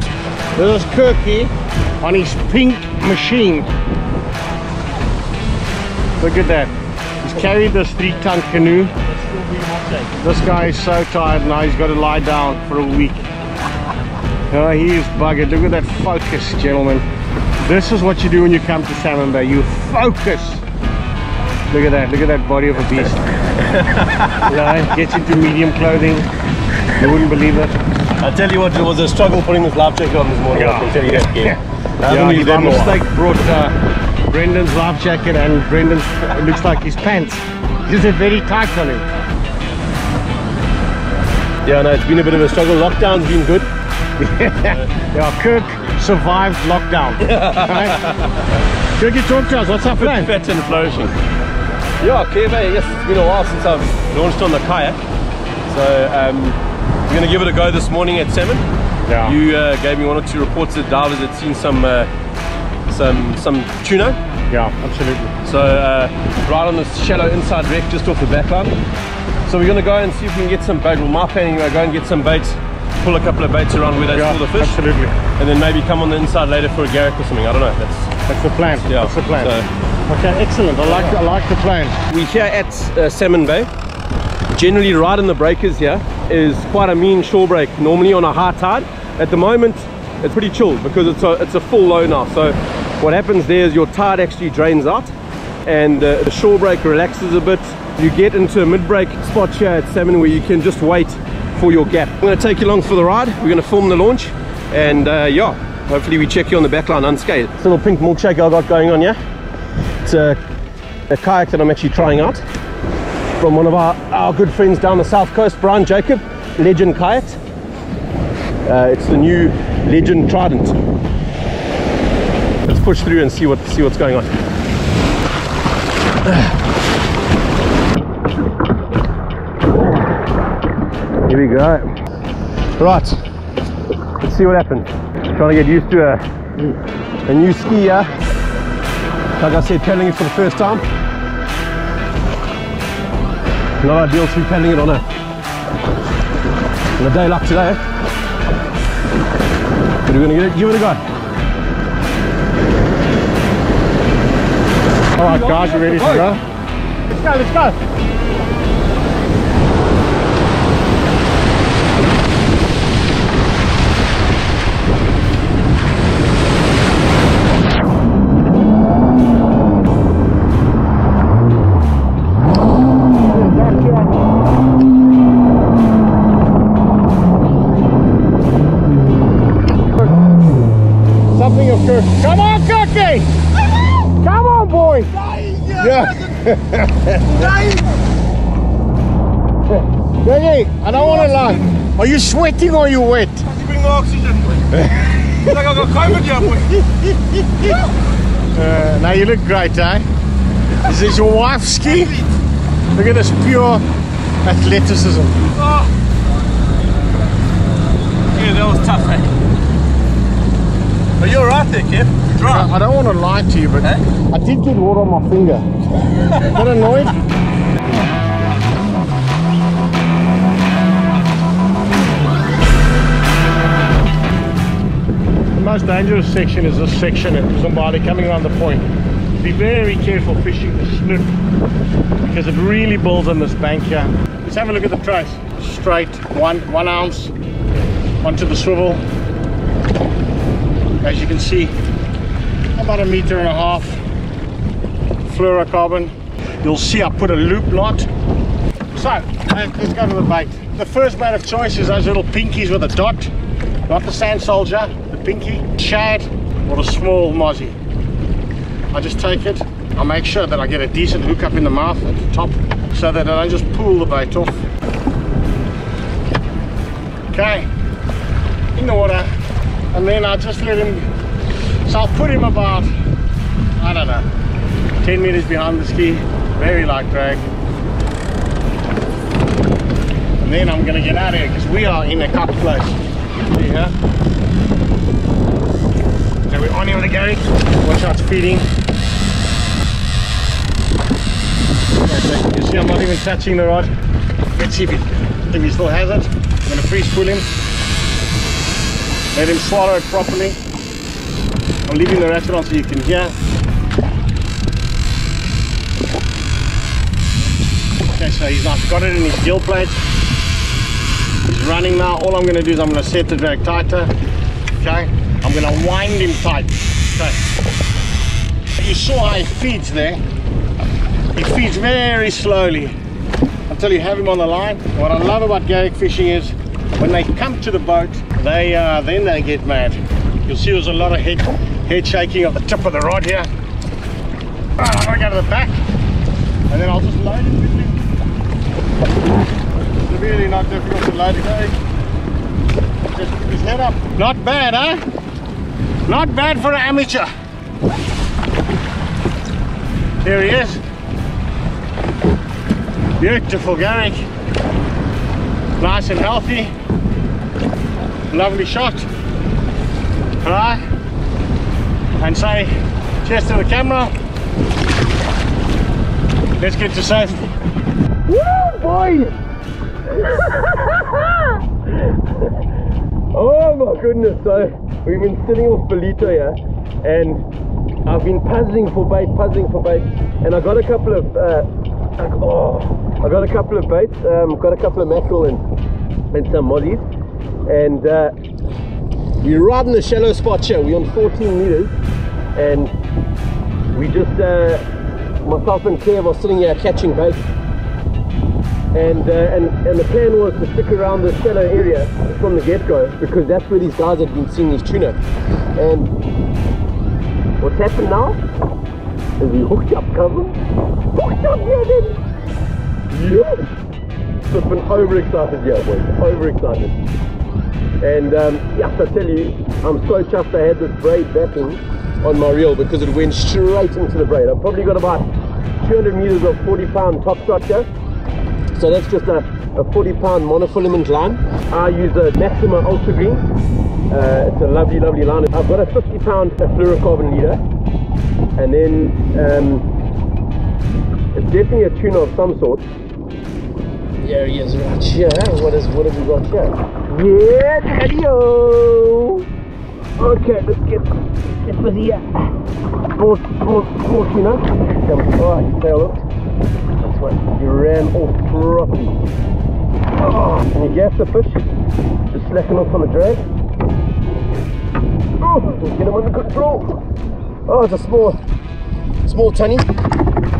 This is Kirky on his pink machine. Look at that. He's carried this three ton canoe. This guy is so tired now he's got to lie down for a week. Oh, he is buggered. Look at that focus, gentlemen. This is what you do when you come to Salmon Bay. You focus. Look at that. Look at that body of a beast. yeah, gets into medium clothing. You wouldn't believe it. I tell you what, it was a struggle putting this life jacket on this morning. I can tell you that. Yeah. I Yeah, haven't he used by that in a while. mistake brought uh, Brendan's life jacket and Brendan's it looks like his pants. Because they're very tight on him. Yeah, no, it's been a bit of a struggle. Lockdown's been good. Yeah, Kirk survived lockdown. right? Kirk, you talk to us. What's up, man? Fit and flourishing. Yeah, Kirby, yes, it's been a while since I've launched on the kayak. So, um, we're going to give it a go this morning at salmon. Yeah. You uh, gave me one or two reports that divers had seen some uh, some some tuna. Yeah, absolutely. So uh, right on this shallow inside wreck just off the back line. So we're going to go and see if we can get some bait. Well, my planning is go and get some baits, pull a couple of baits around where they Yeah, store the fish, absolutely. and then maybe come on the inside later for a garrick or something. I don't know. That's That's the plan. yeah. That's the plan. So, okay, excellent. I like I like the plan. we're here at uh, Salmon Bay. Generally, in the breakers here is quite a mean shore break. Normally on a high tide. At the moment, it's pretty chilled because it's a it's a full low now. So what happens there is your tide actually drains out, and uh, the shore break relaxes a bit. You get into a mid-break spot here at Salmon where you can just wait for your gap. I'm going to take you along for the ride. We're going to film the launch, and uh, yeah, hopefully we check you on the back line unscathed. This little pink milkshake I got going on here. It's a, a kayak that I'm actually trying out from one of our, our good friends down the south coast, Brian Jacob, Legend Kayaks. Uh, it's the new Legend Trident. Let's push through and see what see what's going on. Here we go. Right, let's see what happens. Trying to get used to a, a new ski here. Like I said, paddling it for the first time. Not ideal to be paddling it on a on a day like today. But we're gonna get it, give it a go. All right, guys, you ready to go? Let's go. Let's go. Yeah. Kirky, I don't want to lie. Are you sweating or are you wet? You bring the oxygen. like I got COVID here, Uh, now you look great, eh? Is this your wife's ski? Look at this pure athleticism. Yeah, that was tough, eh? But you're right there, Kev. Dry. I, don't want to lie to you, but Eh? I did get water on my finger. Got annoyed? The most dangerous section is this section at Zimbali coming around the point. Be very careful fishing the slip because it really builds on this bank here. Let's have a look at the trace. Straight, one one ounce onto the swivel. As you can see, about a meter and a half fluorocarbon. You'll see I put a loop knot. So, let's go to the bait. The first bait of choice is those little pinkies with a dot. Not the sand soldier, the pinky, shad, or the small mozzie. I just take it, I make sure that I get a decent hook up in the mouth at the top so that I don't just pull the bait off. Okay, in the water, and then I just let him, so I'll put him about, I don't know, 10 meters behind the ski, very light drag. And then I'm gonna get out of here because we are in a cut place. Here? So we're on with the Gary. Watch out, feeding. You see I'm not even touching the rod. Let's see if he, if he still has it. I'm gonna freeze pull him. Let him swallow it properly. I'm leaving the restaurant so you can hear. Okay, so he's not got it in his gill plate. He's running now. All I'm going to do is I'm going to set the drag tighter. Okay, I'm going to wind him tight. Okay. You saw how he feeds there. He feeds very slowly until you have him on the line. What I love about Garrick fishing is when they come to the boat, they uh, then they get mad. You'll see there's a lot of head, head shaking at the tip of the rod here. Going to go to the back and then I'll just load it with him. It's really not difficult to load it. eh? Just keep his head up. Not bad, huh? Not bad for an amateur. Here he is. Beautiful Garrick. Nice and healthy. Lovely shot. Alright. And say cheers to the camera. Let's get to safety. Woo boy! Oh my goodness, so we've been sitting off Ballito here and I've been puzzling for bait, puzzling for bait and I got a couple of uh, I- oh, I got a couple of baits, um, got a couple of mackerel and, and some mozzies and uh, we're right in the shallow spot here, we're on 14 meters. And we just, uh, myself and Kev are sitting here catching bait and, uh, and and the plan was to stick around the shallow area from the get-go because that's where these guys had been seeing these tuna. And what's happened now is we hooked up cousin. Hooked up yeah yeah just been overexcited yeah boys overexcited and um, yes I tell you I'm so chuffed I had this braid backing on my reel because it went straight into the braid I've probably got about 200 meters of 40 pound top structure. so that's just a, a 40 pound monofilament line. I use a Maxima Ultra Green. Uh, it's a lovely, lovely line. I've got a 50 pound fluorocarbon leader. And then um, it's definitely a tuna of some sort. There he is right here. What is what have we got here? Yeah, daddy-o! Okay, let's get get the uh, small, small, small tuna. Come, oh, his tail hooked. That's what he ran off properly. Oh, and he gassed the fish. Just slacking off on the drag. Oh, get him under control. Oh, it's a small, small tunny.